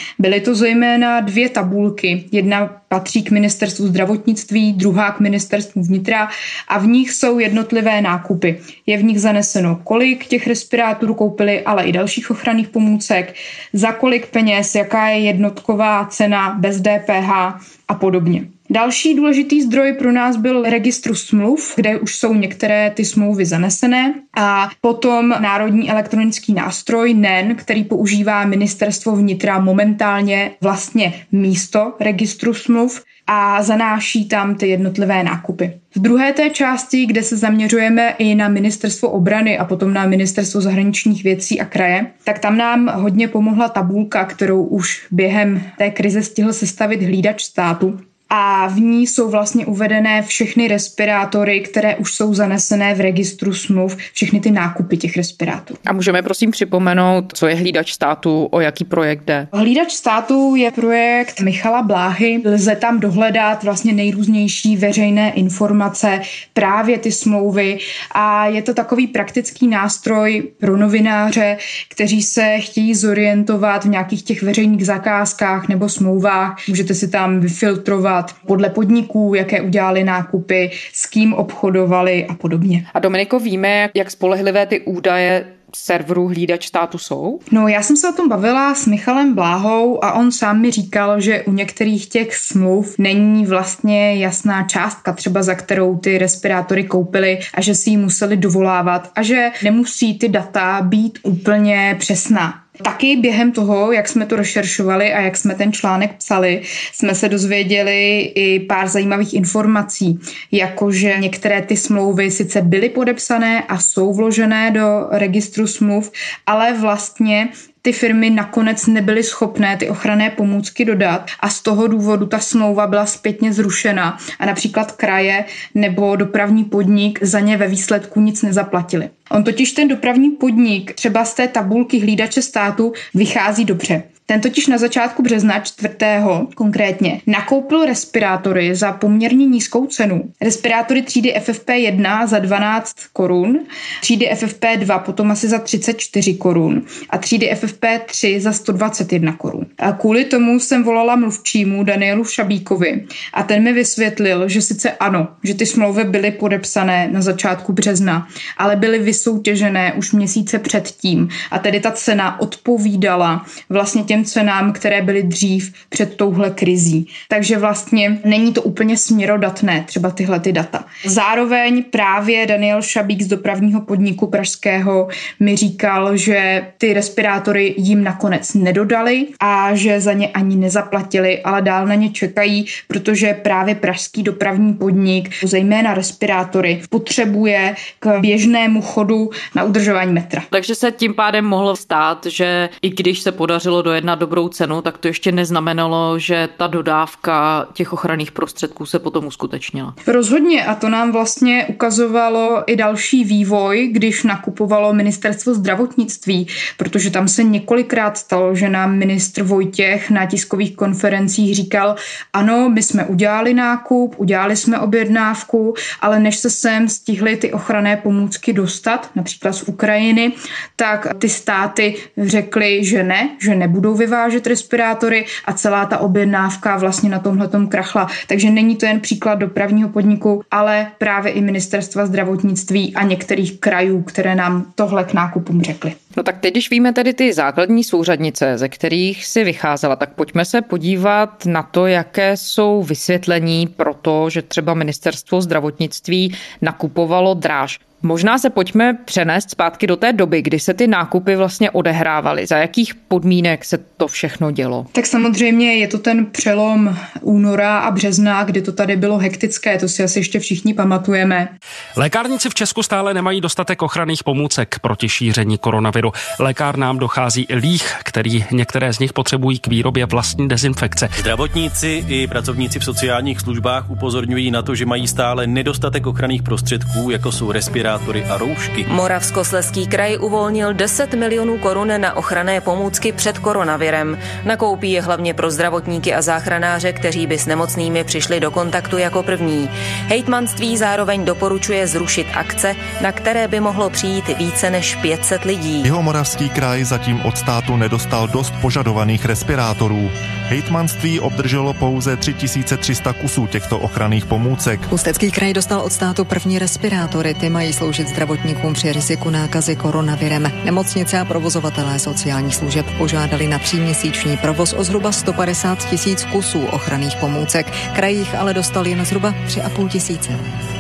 Byly to zejména dvě tabulky. Jedna patří k ministerstvu zdravotnictví, druhá k ministerstvu vnitra a v nich jsou jednotlivé nákupy. Je v nich zaneseno, kolik těch respirátorů koupili, ale i dalších ochranných pomůcek, za kolik peněz, jaká je jednotková cena bez DPH a podobně. Další důležitý zdroj pro nás byl registru smluv, kde už jsou některé ty smlouvy zanesené a potom Národní elektronický nástroj NEN, který používá ministerstvo vnitra momentálně vlastně místo registru smluv a zanáší tam ty jednotlivé nákupy. V druhé té části, kde se zaměřujeme i na ministerstvo obrany a potom na ministerstvo zahraničních věcí a kraje, tak tam nám hodně pomohla tabulka, kterou už během té krize stihl sestavit hlídač státu a v ní jsou vlastně uvedené všechny respirátory, které už jsou zanesené v registru smluv, všechny ty nákupy těch respirátorů. A můžeme prosím připomenout, co je hlídač státu, o jaký projekt jde? Hlídač státu je projekt Michala Bláhy. Lze tam dohledat vlastně nejrůznější veřejné informace, právě ty smlouvy a je to takový praktický nástroj pro novináře, kteří se chtějí zorientovat v nějakých těch veřejných zakázkách nebo smlouvách. Můžete si tam vyfiltrovat například podle podniků, jaké udělali nákupy, s kým obchodovali a podobně. A Dominiko, víme, jak spolehlivé ty údaje serverů hlídač státu jsou? No, já jsem se o tom bavila s Michalem Bláhou a on sám mi říkal, že u některých těch smluv není vlastně jasná částka, třeba za kterou ty respirátory koupili a že si ji museli dovolávat a že nemusí ty data být úplně přesná. Taky během toho, jak jsme to rozšeršovali a jak jsme ten článek psali, jsme se dozvěděli i pár zajímavých informací, jakože některé ty smlouvy sice byly podepsané a jsou vložené do registru smluv, ale vlastně ty firmy nakonec nebyly schopné ty ochranné pomůcky dodat a z toho důvodu ta smlouva byla zpětně zrušena a například kraje nebo dopravní podnik za ně ve výsledku nic nezaplatili. On totiž ten dopravní podnik třeba z té tabulky hlídače státu vychází dobře. Ten totiž na začátku března 4. konkrétně nakoupil respirátory za poměrně nízkou cenu. Respirátory třídy FFP1 za 12 korun, třídy FFP2 potom asi za 34 korun a třídy FFP3 za 121 korun. A kvůli tomu jsem volala mluvčímu Danielu Šabíkovi a ten mi vysvětlil, že sice ano, že ty smlouvy byly podepsané na začátku března, ale byly vysoutěžené už měsíce předtím a tedy ta cena odpovídala vlastně těm cenám, které byly dřív před touhle krizí. Takže vlastně není to úplně směrodatné, třeba tyhle ty data. Zároveň právě Daniel Šabík z dopravního podniku pražského mi říkal, že ty respirátory jim nakonec nedodali a že za ně ani nezaplatili, ale dál na ně čekají, protože právě pražský dopravní podnik, zejména respirátory, potřebuje k běžnému chodu na udržování metra. Takže se tím pádem mohlo stát, že i když se podařilo dojednat dojednat dobrou cenu, tak to ještě neznamenalo, že ta dodávka těch ochranných prostředků se potom uskutečnila. Rozhodně a to nám vlastně ukazovalo i další vývoj, když nakupovalo ministerstvo zdravotnictví, protože tam se několikrát stalo, že nám ministr Vojtěch na tiskových konferencích říkal, ano, my jsme udělali nákup, udělali jsme objednávku, ale než se sem stihly ty ochranné pomůcky dostat, například z Ukrajiny, tak ty státy řekly, že ne, že nebudou vyvážet respirátory a celá ta objednávka vlastně na tomhle krachla. Takže není to jen příklad dopravního podniku, ale právě i ministerstva zdravotnictví a některých krajů, které nám tohle k nákupům řekly. No tak teď, když víme tedy ty základní souřadnice, ze kterých si vycházela, tak pojďme se podívat na to, jaké jsou vysvětlení pro to, že třeba ministerstvo zdravotnictví nakupovalo dráž. Možná se pojďme přenést zpátky do té doby, kdy se ty nákupy vlastně odehrávaly. Za jakých podmínek se to všechno dělo? Tak samozřejmě je to ten přelom února a března, kdy to tady bylo hektické, to si asi ještě všichni pamatujeme. Lékárníci v Česku stále nemají dostatek ochranných pomůcek proti šíření koronaviru. Lékárnám dochází i líh, který některé z nich potřebují k výrobě vlastní dezinfekce. Zdravotníci i pracovníci v sociálních službách upozorňují na to, že mají stále nedostatek ochranných prostředků, jako jsou respirátory respirátory a roušky. Moravskosleský kraj uvolnil 10 milionů korun na ochranné pomůcky před koronavirem. Nakoupí je hlavně pro zdravotníky a záchranáře, kteří by s nemocnými přišli do kontaktu jako první. Hejtmanství zároveň doporučuje zrušit akce, na které by mohlo přijít více než 500 lidí. Jeho moravský kraj zatím od státu nedostal dost požadovaných respirátorů. Hejtmanství obdrželo pouze 3300 kusů těchto ochranných pomůcek. Ústecký kraj dostal od státu první respirátory. Ty mají sloužit zdravotníkům při riziku nákazy koronavirem. Nemocnice a provozovatelé sociálních služeb požádali na tříměsíční provoz o zhruba 150 tisíc kusů ochranných pomůcek. Krajích ale dostal jen zhruba 3,5 tisíce.